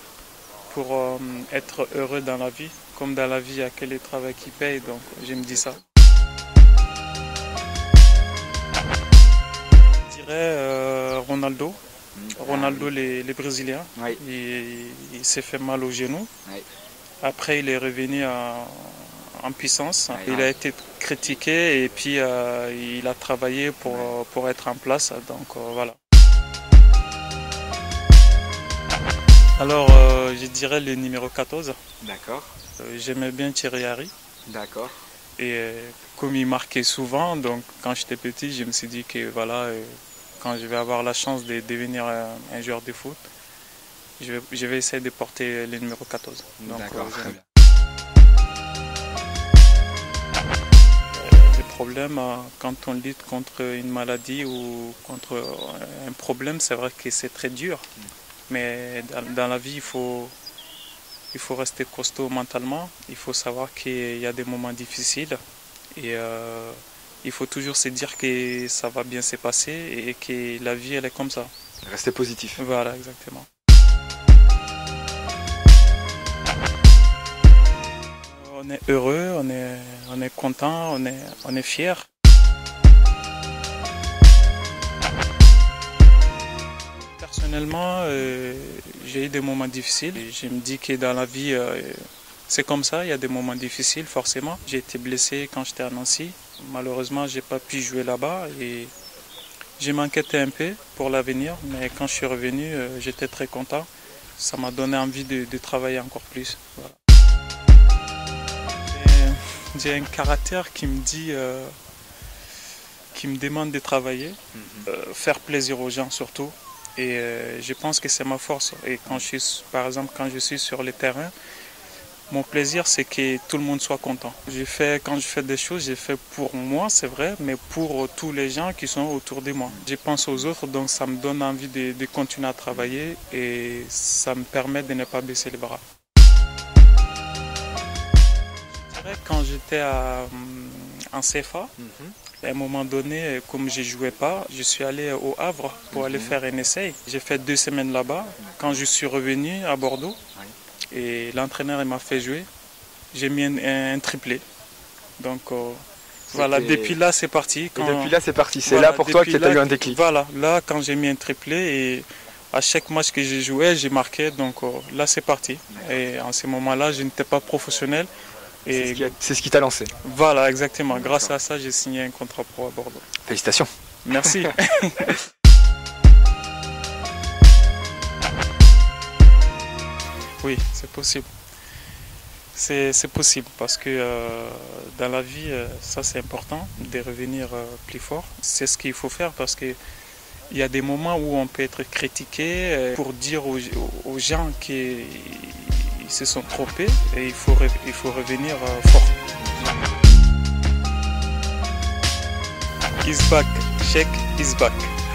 pour euh, être heureux dans la vie. Comme dans la vie, il n'y a que le travail qui paye, donc je me dis ça. Je dirais euh, Ronaldo. Ronaldo, les, les Brésiliens. Oui. Il, il s'est fait mal au genou. Oui. Après, il est revenu en, en puissance. Il a été critiqué et puis euh, il a travaillé pour, pour être en place. Donc euh, voilà. Alors, euh, je dirais le numéro 14. D'accord. Euh, J'aimais bien Thierry Henry. D'accord. Et euh, comme il marquait souvent, donc quand j'étais petit, je me suis dit que voilà, euh, quand je vais avoir la chance de devenir un, joueur de foot, je vais, je vais essayer de porter le numéro 14. Donc, D'accord. euh, problème, euh, quand on lutte contre une maladie ou contre euh, un problème, c'est vrai que c'est très dur. Mais dans, la vie, il faut, il faut rester costaud mentalement. Il faut savoir qu'il y a des moments difficiles. Et euh, il faut toujours se dire que ça va bien se passer et que la vie, elle est comme ça. Restez positif. Voilà, exactement. On est heureux, on est, on est content, on est, on fier. Personnellement, euh, j'ai eu des moments difficiles. Je me dis que dans la vie, euh, c'est comme ça, il y a des moments difficiles forcément. J'ai été blessé quand j'étais à Nancy. Malheureusement, j'ai pas pu jouer là-bas et je m'inquiétais un peu pour l'avenir, mais quand je suis revenu, euh, j'étais très content. Ça m'a donné envie de, travailler encore plus. J'ai- un caractère qui me dit, euh, qui me demande de travailler, Mhm. euh, faire plaisir aux gens surtout. Et euh, je pense que c'est ma force. Et quand je suis, par exemple, quand je suis sur le terrain, mon plaisir, c'est que tout le monde soit content. J'ai fait, quand je fais des choses, j'ai fait pour moi, c'est vrai, mais pour tous les gens qui sont autour de moi. Je pense aux autres, donc ça me donne envie de, de continuer à travailler et ça me permet de ne pas baisser les bras. Quand j'étais hum, en CFA, Mhm. à un moment donné, comme je jouais pas, je suis allé au Havre pour aller faire un essai. J'ai fait deux semaines là-bas. Quand je suis revenu à Bordeaux, et l'entraîneur m'a fait jouer, j'ai mis un, un triplé. Donc euh, voilà, depuis là c'est parti. Quand- depuis là, c'est parti. C'est voilà, là pour toi que tu as eu un déclic. Voilà, là quand j'ai mis un triplé et à chaque match que j'ai joué, j'ai marqué. Donc euh, là c'est parti. Et en ce moment-là, je n'étais pas professionnel. C'est ce Et qui a- C'est ce qui t'a lancé. voilà, exactement. Grâce à ça, j'ai signé un contrat pro à Bordeaux. Félicitations. Merci. oui, c'est possible. C'est possible parce que euh, dans la vie, euh, ça c'est important de revenir euh, plus fort. C'est ce qu'il faut faire parce que il y a des moments où on peut être critiqué pour dire aux, aux gens qu'ils se sont trompés et il faut, re- il faut revenir euh, fort. Is back, check is back.